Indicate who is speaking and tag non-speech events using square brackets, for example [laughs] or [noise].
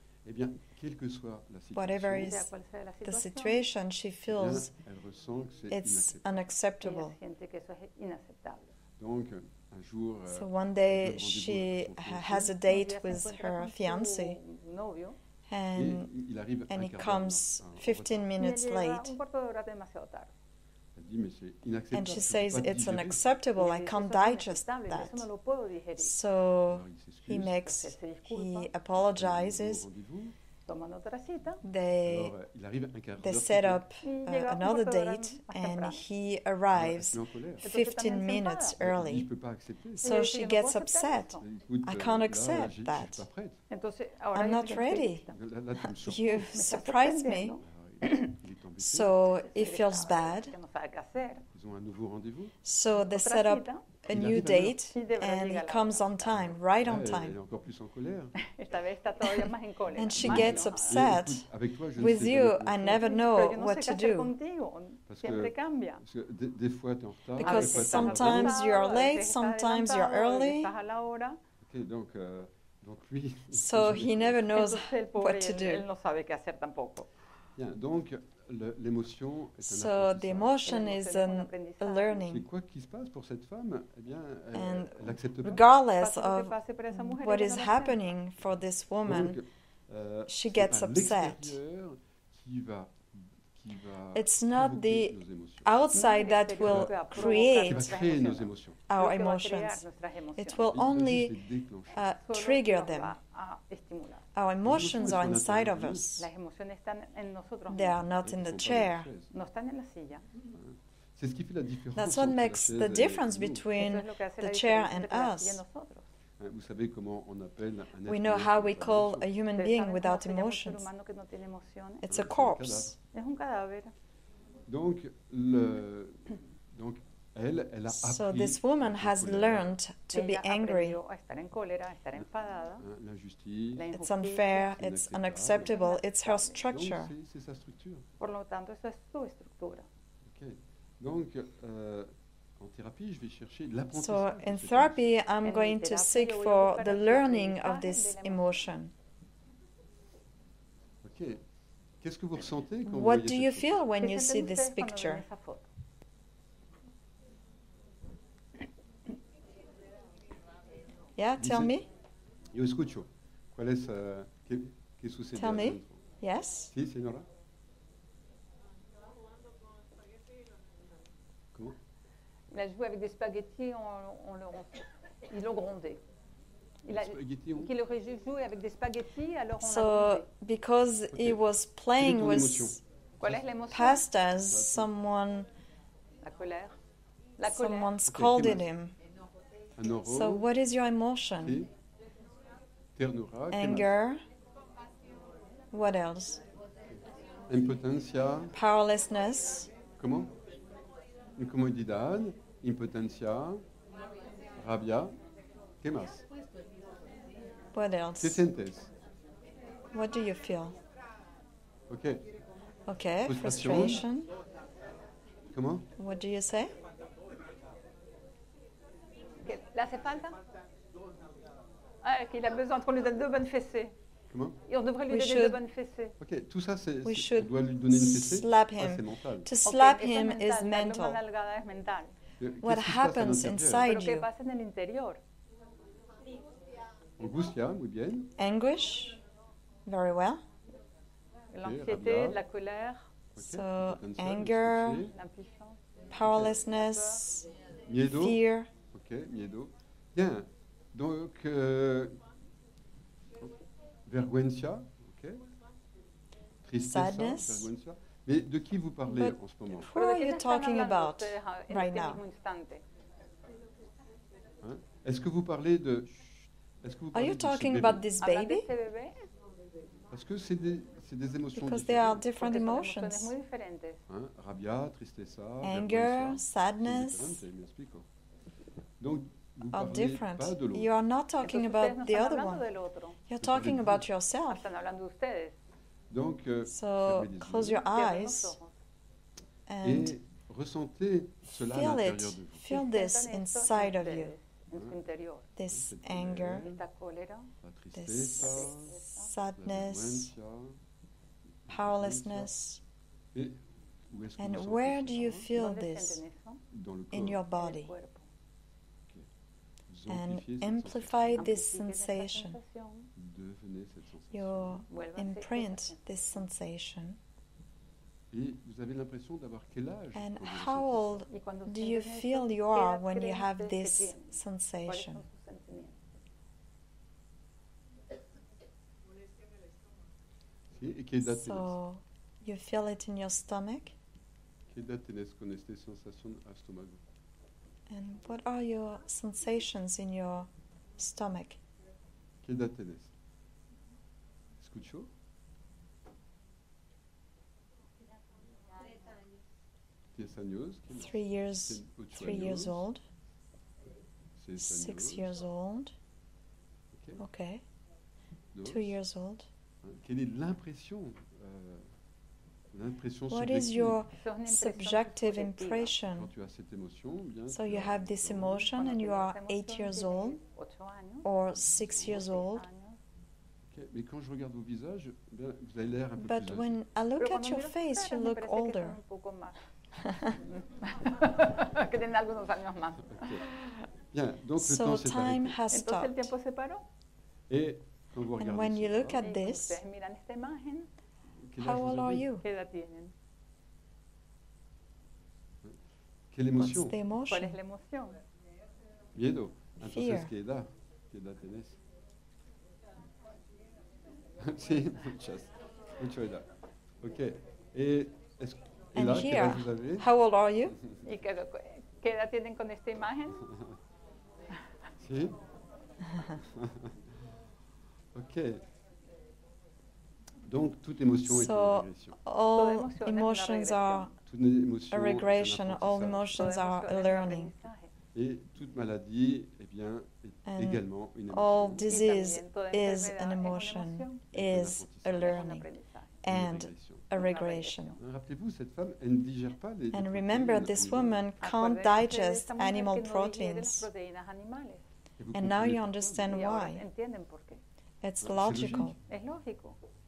Speaker 1: eh bien, quelle que soit la
Speaker 2: Whatever
Speaker 1: eh
Speaker 2: is
Speaker 3: sea cual sea la
Speaker 2: the situation she feels
Speaker 1: elle ressent que c'est
Speaker 2: it's unacceptable.
Speaker 3: ella siente que eso es inaceptable.
Speaker 1: Donc, un jour, euh,
Speaker 2: So one day she
Speaker 1: avec son
Speaker 2: ha-
Speaker 1: fiancé,
Speaker 2: has a date with her fiancé and and he comes
Speaker 1: en- en
Speaker 2: 15
Speaker 1: retard.
Speaker 3: y él
Speaker 2: minutes late and she says it's unacceptable. I can't digest that.
Speaker 3: Eso no lo puedo digerir.
Speaker 2: So he makes he apologizes.
Speaker 1: rendez-vous.
Speaker 3: toman otra cita
Speaker 2: They
Speaker 1: Alors, il arrive un quart
Speaker 2: they set up uh, another
Speaker 3: cuarto de hora
Speaker 2: date and he arrives
Speaker 1: se met en colère.
Speaker 3: Entonces
Speaker 2: 15 minutes
Speaker 3: enfada.
Speaker 1: Elle dit, je
Speaker 2: early.
Speaker 1: peux pas accepter.
Speaker 2: So she gets upset. I
Speaker 1: euh,
Speaker 2: can't accept that.
Speaker 1: Je suis pas prête.
Speaker 3: Entonces, ahora
Speaker 2: I'm not ready.
Speaker 3: "Lista".
Speaker 1: Là, là, tu me [laughs] surprends.
Speaker 2: You [laughs]
Speaker 3: Me estás
Speaker 2: surprise me.
Speaker 3: Sorprendiendo.
Speaker 1: Alors, il, il est embêté. embêtés.
Speaker 2: So
Speaker 3: it
Speaker 2: feels bad.
Speaker 3: Que no sabe qué hacer.
Speaker 1: Ils ont un nouveau rendez-vous.
Speaker 2: So they set up a new
Speaker 1: arrive à l'heure.
Speaker 2: date and he
Speaker 3: llegar a la
Speaker 2: comes on time, right on
Speaker 1: elle, elle est
Speaker 2: time.
Speaker 1: encore plus en colère. [laughs]
Speaker 3: esta vez está todavía más en cólera.
Speaker 2: And she gets upset.
Speaker 1: Et écoute, avec toi, je ne
Speaker 2: With you, I never know what to do
Speaker 3: contigo.
Speaker 1: Parce
Speaker 3: Siempre
Speaker 1: que-
Speaker 3: cambia.
Speaker 1: Parce que des, des fois, tu es en retard. des
Speaker 2: because
Speaker 1: fois, t'es en
Speaker 2: sometimes you're late, sometimes you're
Speaker 3: adelantado, a veces
Speaker 2: early.
Speaker 3: Estás a la hora.
Speaker 1: Ok, donc, euh, donc lui. il
Speaker 2: So [laughs] he never knows
Speaker 3: Entonces el pobre,
Speaker 2: what to
Speaker 3: él, él
Speaker 2: do.
Speaker 3: No sabe qué hacer tampoco.
Speaker 1: faire. Bien, donc le- l'émotion est un
Speaker 2: So the emotion is
Speaker 3: emoción es un
Speaker 2: an, a learning.
Speaker 1: quoi qu'il se passe pour cette femme, eh bien, elle
Speaker 2: And
Speaker 1: elle accepte pas.
Speaker 2: Regardless
Speaker 3: Pase lo que
Speaker 2: of
Speaker 3: pase por esa mujer,
Speaker 2: what
Speaker 3: ella
Speaker 2: is
Speaker 3: no lo acepta.
Speaker 2: happening for this woman,
Speaker 1: euh,
Speaker 2: she gets upset. It's not the outside that will create
Speaker 1: créer nos émotions.
Speaker 2: our
Speaker 3: Lo que va a crear
Speaker 2: emotions. It will only
Speaker 1: juste les déclencher.
Speaker 2: uh, trigger them.
Speaker 3: va a estimular.
Speaker 2: Our emotions are inside of us.
Speaker 3: Las emociones están en nosotros
Speaker 2: They are not in the
Speaker 1: sont pas dans la
Speaker 2: chair.
Speaker 1: chaise.
Speaker 3: No están en la silla.
Speaker 1: C'est ce qui fait la différence.
Speaker 2: That's what makes the difference between
Speaker 3: es lo que hace
Speaker 2: the chair and
Speaker 3: entre la silla y
Speaker 2: us.
Speaker 3: Nosotros.
Speaker 1: Hein, Vous savez comment on appelle un être
Speaker 2: We know how we call a human being without
Speaker 3: cómo se llama un ser
Speaker 2: emotions.
Speaker 3: humano que no tiene emociones.
Speaker 2: It's a corpse.
Speaker 3: Es un cadáver.
Speaker 1: Donc, le, donc elle, elle a
Speaker 2: So this woman has learned to be angry.
Speaker 3: aprendió a estar en cólera, a estar enfadada.
Speaker 1: hein, l'injustice.
Speaker 2: It's unfair, it's unacceptable, it's her
Speaker 1: Donc,
Speaker 2: structure.
Speaker 1: c'est- c'est sa structure.
Speaker 3: Por lo tanto, esa es su estructura.
Speaker 1: Ok. Donc, euh,
Speaker 2: So
Speaker 1: l'apprentissage. de
Speaker 2: in therapy, I'm going to seek
Speaker 3: yo voy a
Speaker 2: for the learning of this
Speaker 3: de la emoción.
Speaker 2: emotion.
Speaker 1: Ok. Qu'est-ce que vous ressentez quand vous
Speaker 2: What
Speaker 1: voyez
Speaker 2: do you feel when you see this
Speaker 3: ustedes cuando ven
Speaker 2: picture? Yeah, tell me.
Speaker 1: Yo escucho. ¿Cuál es, eh, qué, qué
Speaker 2: Tell me.
Speaker 1: adentro?
Speaker 2: Yes?
Speaker 3: Il a joué avec des spaghettis, on, on le- on- ils l'ont grondé. Il a,
Speaker 1: on-
Speaker 3: qu'il aurait joué avec des spaghettis, alors on l'a
Speaker 2: So,
Speaker 3: grondé.
Speaker 2: because he was playing with
Speaker 3: ¿Cuál es
Speaker 2: pastas, someone
Speaker 3: La colère. La colère.
Speaker 2: someone scolded
Speaker 1: ¿qué
Speaker 2: him.
Speaker 1: Un.
Speaker 2: So, what is your emotion?
Speaker 1: Ternura. ¿qué más?
Speaker 2: Anger. What else?
Speaker 1: Impotencia.
Speaker 2: Powerlessness.
Speaker 1: ¿Cómo? Incomodidad. Impotencia. Rabia. ¿Qué más?
Speaker 2: What
Speaker 1: ¿Qué
Speaker 2: else?
Speaker 1: sientes?
Speaker 2: What do you feel?
Speaker 1: Ok.
Speaker 2: Okay,
Speaker 1: Frustration.
Speaker 2: frustration.
Speaker 1: ¿Cómo?
Speaker 2: What do you say?
Speaker 3: ¿Qué- ¿Le hace falta? Ah, qu'il a besoin qu'on lui donne deux bonnes fessées.
Speaker 1: Comment
Speaker 3: Et on devrait lui
Speaker 2: We
Speaker 3: donner
Speaker 2: should-
Speaker 3: deux bonnes fessées.
Speaker 1: Ok, tout ça, c'est.
Speaker 2: We should
Speaker 1: On doit lui donner une fessée.
Speaker 2: slap
Speaker 1: Ça,
Speaker 2: him.
Speaker 1: c'est mental.
Speaker 2: To slap him
Speaker 3: mental,
Speaker 2: is mental.
Speaker 3: mental.
Speaker 1: Euh,
Speaker 2: What
Speaker 1: qu'est-ce qui se passe à
Speaker 2: happens
Speaker 1: l'intérieur
Speaker 2: inside
Speaker 3: Pero ¿qué
Speaker 2: you?
Speaker 1: Angustia, muy bien.
Speaker 2: Anguish. Very well.
Speaker 3: L'anxiété, la colère,
Speaker 2: So, anger. Powerlessness.
Speaker 1: Miedo.
Speaker 2: Fear.
Speaker 1: Ok, miedo. Bien. Donc, euh, vergüenza. Ok. Tristeza.
Speaker 2: Sadness.
Speaker 1: Vergüenza. Mais de qui vous parlez
Speaker 2: But
Speaker 1: en ce moment
Speaker 2: Who are you talking about?
Speaker 3: ustedes a- en
Speaker 2: right now?
Speaker 1: hein Est-ce que vous parlez de. Est-ce que vous
Speaker 2: Are
Speaker 1: parlez
Speaker 2: you
Speaker 1: de ce
Speaker 2: talking
Speaker 1: bébé
Speaker 2: about this baby?
Speaker 1: Parce que c'est des, c'est des émotions
Speaker 2: Because there are different
Speaker 3: Porque son emociones
Speaker 2: emotions.
Speaker 1: Hein, rabia, tristeza,
Speaker 2: Anger,
Speaker 1: vergüenza.
Speaker 2: Sadness
Speaker 1: diferentes, me explico. Donc, vous
Speaker 2: are different.
Speaker 1: pas de l'autre.
Speaker 2: You are not talking
Speaker 3: Entonces
Speaker 2: about the other one. You're talking about yourself.
Speaker 3: están hablando de ustedes.
Speaker 1: Donc, euh,
Speaker 2: So close your eyes and
Speaker 1: et ressentez cela à
Speaker 2: feel it. Feel this
Speaker 3: sientan esto en
Speaker 2: inside of you.
Speaker 3: ustedes, En su interior.
Speaker 2: This anger,
Speaker 1: colère,
Speaker 3: Esta cólera,
Speaker 1: la
Speaker 2: this sadness, powerlessness.
Speaker 1: Et où est-ce que
Speaker 2: And where do you feel this?
Speaker 3: sienten eso?
Speaker 1: Dans le
Speaker 2: in your body?
Speaker 3: Cuerpo.
Speaker 1: Vous
Speaker 2: And amplify this sensation.
Speaker 3: sensación,
Speaker 1: Devenez cette sensation.
Speaker 2: You imprint this sensation.
Speaker 1: Et vous avez l'impression d'avoir quel âge
Speaker 2: And how old do you feel you are when you have this
Speaker 3: tienen? ¿Cuáles
Speaker 2: sensation?
Speaker 3: son sus sentimientos?
Speaker 1: ça Et quelle date tenés
Speaker 2: So you feel it in your stomach. And what are your sensations in your stomach?
Speaker 1: Quelle date tenés ¿Escucho? qui est sagnose, qui est-
Speaker 2: three years, three years old, six years old,
Speaker 1: ok.
Speaker 2: okay, two years old.
Speaker 1: Quelle est l'impression euh,
Speaker 2: What is your
Speaker 3: Eso es una impresión
Speaker 2: subjective impression?
Speaker 1: tu as cette émotion, bien,
Speaker 2: So you have this emotion and you are eight years old or six years old.
Speaker 3: años.
Speaker 1: ok, Mais quand je regarde vos visages, bien, vous avez l'air un peu
Speaker 2: But when I look at your face, you look
Speaker 3: parece que son
Speaker 2: older.
Speaker 3: un poco más. [laughs] [laughs] que tienen algunos años más.
Speaker 1: Ok. Bien, donc le
Speaker 2: So time has stopped.
Speaker 3: tiempo se paró.
Speaker 1: Et quand vous
Speaker 2: And when you look at this, how old are you?
Speaker 3: ¿qué edad tienen?
Speaker 1: Quelle
Speaker 2: What's
Speaker 1: émotion
Speaker 2: the
Speaker 3: ¿Cuál es
Speaker 2: emotion?
Speaker 3: la emoción?
Speaker 1: Miedo. Entonces,
Speaker 2: Fear.
Speaker 1: ¿qué edad? ¿Qué edad tenés? [laughs] sí, muchas. Mucho edad. Ok.
Speaker 2: And here,
Speaker 1: vous avez
Speaker 2: how old are you?
Speaker 3: ¿Y qué, qué edad tienen con esta imagen? [laughs]
Speaker 1: Si [laughs] Ok. Donc, toute émotion est
Speaker 2: So,
Speaker 1: une.
Speaker 2: All
Speaker 3: emoción es una
Speaker 2: emotions are a regression, all emotions are a learning.
Speaker 1: Et toute maladie, eh bien, est
Speaker 2: And
Speaker 1: également une
Speaker 2: all disease is an emotion, is a learning, and a regression.
Speaker 1: Hein, Rappelez-vous, cette femme, elle ne digère pas les. les
Speaker 2: And remember, this woman can't digest animal
Speaker 3: que no digiere las
Speaker 2: proteins.
Speaker 3: proteínas animales.
Speaker 1: Et vous
Speaker 2: And now you understand why.
Speaker 3: entienden por.
Speaker 2: It's logical